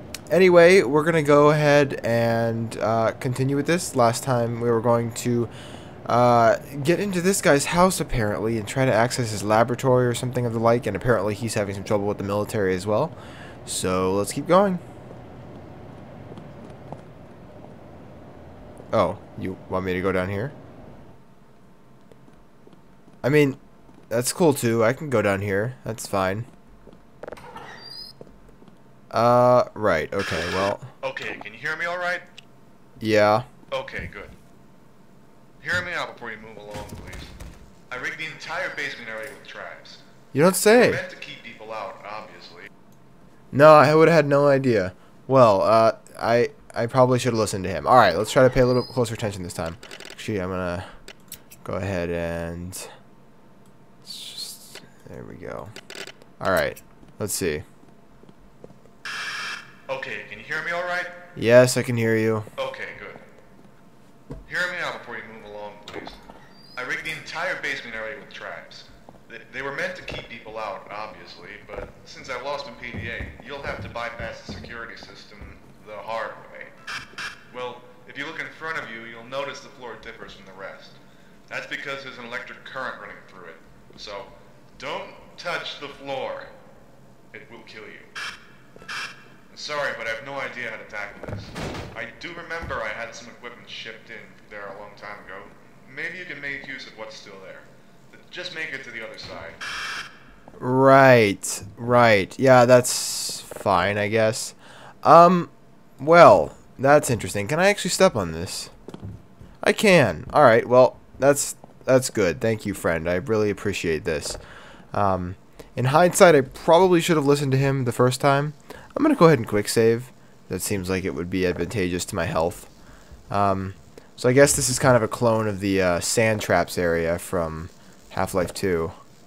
anyway, we're going to go ahead and uh, continue with this. Last time we were going to uh, get into this guy's house apparently and try to access his laboratory or something of the like, and apparently he's having some trouble with the military as well. So let's keep going. Oh, you want me to go down here? I mean, that's cool too. I can go down here. That's fine. Uh, right. Okay, well. Okay, can you hear me alright? Yeah. Okay, good. Hear me out before you move along, please. I rigged the entire basement area with traps. You don't say. meant to keep people out, obviously. No, I would have had no idea. Well, uh, I I probably should have listened to him. All right, let's try to pay a little closer attention this time. Actually, I'm gonna go ahead and just there we go. All right, let's see. Okay, can you hear me alright? Yes, I can hear you. Okay, good. Hear me out before you move along, please. I rigged the entire basement area with traps. They, they were meant to keep people out, obviously, but since I lost my PDA, you'll have to bypass the security system the hard if you look in front of you, you'll notice the floor differs from the rest. That's because there's an electric current running through it. So, don't touch the floor. It will kill you. Sorry, but I have no idea how to tackle this. I do remember I had some equipment shipped in there a long time ago. Maybe you can make use of what's still there. Just make it to the other side. Right, right. Yeah, that's fine, I guess. Um, well, that's interesting. Can I actually step on this? I can. All right. Well, that's that's good. Thank you, friend. I really appreciate this. Um, in hindsight, I probably should have listened to him the first time. I'm gonna go ahead and quick save. That seems like it would be advantageous to my health. Um, so I guess this is kind of a clone of the uh, sand traps area from Half-Life 2.